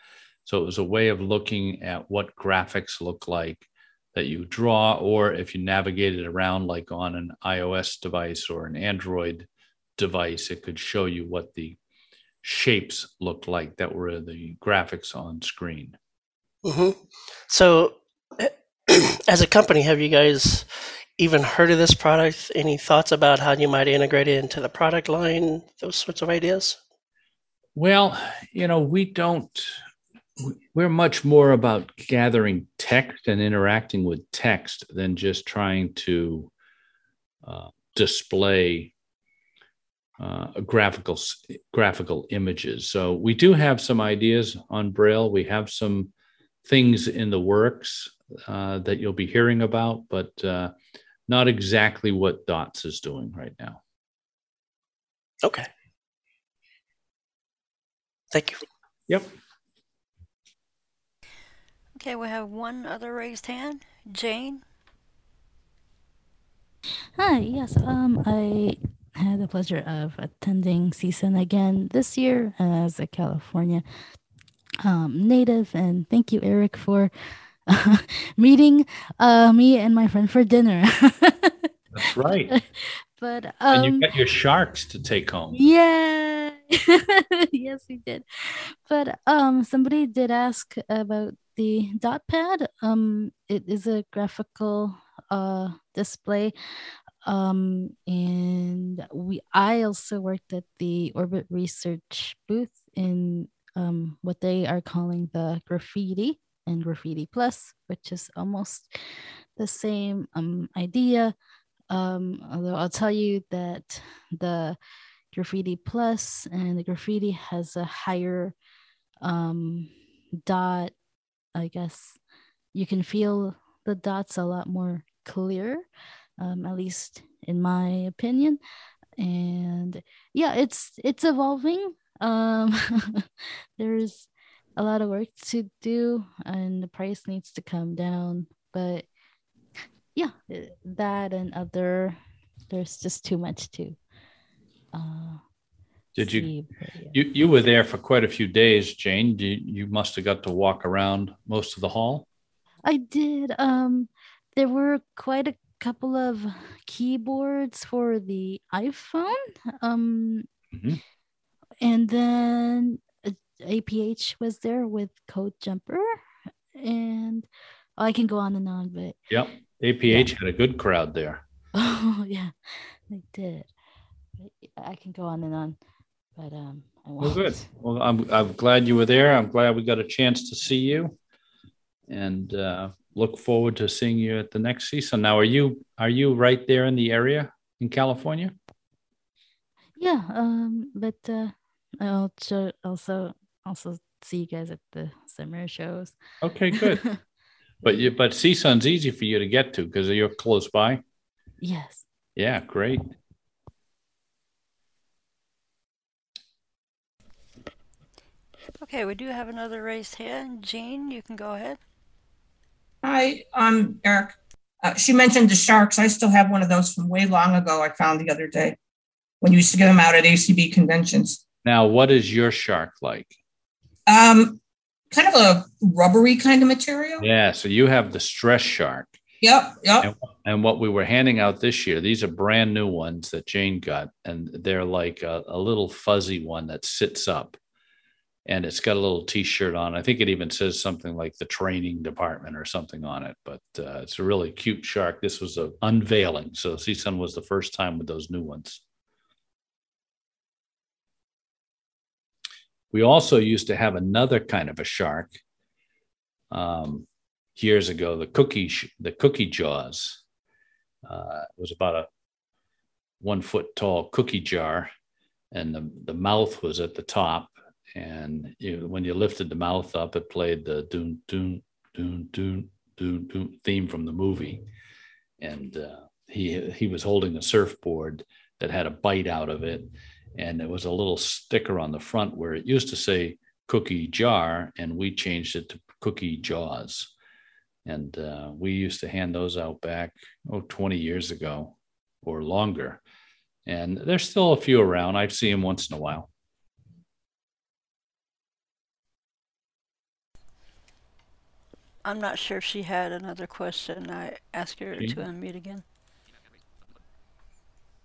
So it was a way of looking at what graphics look like that you draw, or if you navigated around like on an iOS device or an Android device, it could show you what the shapes looked like that were the graphics on screen. Mm-hmm. So as a company, have you guys even heard of this product? Any thoughts about how you might integrate it into the product line? Those sorts of ideas? Well, you know, we don't, we're much more about gathering text and interacting with text than just trying to uh, display uh, graphical graphical images. So we do have some ideas on Braille. We have some things in the works uh, that you'll be hearing about, but uh, not exactly what DOTS is doing right now. Okay. Thank you. Yep. Okay, we have one other raised hand. Jane. Hi, yes. Um, I had the pleasure of attending CSUN again this year as a California um, native, and thank you, Eric, for meeting uh, me and my friend for dinner. That's right. but um, and you um, got your sharks to take home. Yeah, yes, we did. But um, somebody did ask about the dot pad. Um, it is a graphical uh display. Um, and we I also worked at the Orbit Research booth in um, what they are calling the Graphiti and Graphiti plus, which is almost the same um, idea. Um, although I'll tell you that the Graphiti plus and the Graphiti has a higher um, dot i guess you can feel the dots a lot more clear um, at least in my opinion. And yeah it's it's evolving. Um, there's a lot of work to do and the price needs to come down. But yeah that and other there's just too much to uh, did you, you you were there for quite a few days, Jane? You, you must have got to walk around most of the hall. I did. Um, there were quite a couple of keyboards for the iPhone. Um, mm-hmm. and then APH was there with Code Jumper, and oh, I can go on and on, but yep, APH yeah. had a good crowd there. Oh yeah, they did. I can go on and on, but um, I won't. Well, good. Well, I'm I'm glad you were there. I'm glad we got a chance to see you, and uh, look forward to seeing you at the next season. Now, are you are you right there in the area in California? Yeah, um, but uh, I'll also also see you guys at the summer shows. Okay, good. but you but CSUN's easy for you to get to because you're close by. Yes. Yeah, great. Okay, we do have another raised hand. Jean, you can go ahead. Hi, I'm Eric. Uh, she mentioned the sharks. I still have one of those from way long ago. I found the other day when you used to get them out at ACB conventions. Now, what is your shark like? Um, kind of a rubbery kind of material. Yeah, so you have the stress shark. Yep, yep. And, and, what we were handing out this year, these are brand new ones that Jane got, and they're like a, a little fuzzy one that sits up and it's got a little t-shirt on. I think it even says something like the training department or something on it but uh, it's a really cute shark. This was a unveiling so CSUN was the first time with those new ones. We also used to have another kind of a shark um, years ago the cookie the cookie jaws. Uh, it was about a one foot tall cookie jar and the, the mouth was at the top and you, when you lifted the mouth up, it played the doon doon doon doon doon theme from the movie, and uh, he he was holding a surfboard that had a bite out of it, and there was a little sticker on the front where it used to say cookie jar, and we changed it to cookie jaws, and uh, we used to hand those out back oh 20 years ago or longer, and there's still a few around. I see them once in a while. I'm not sure if she had another question. I asked her Jean? to unmute again.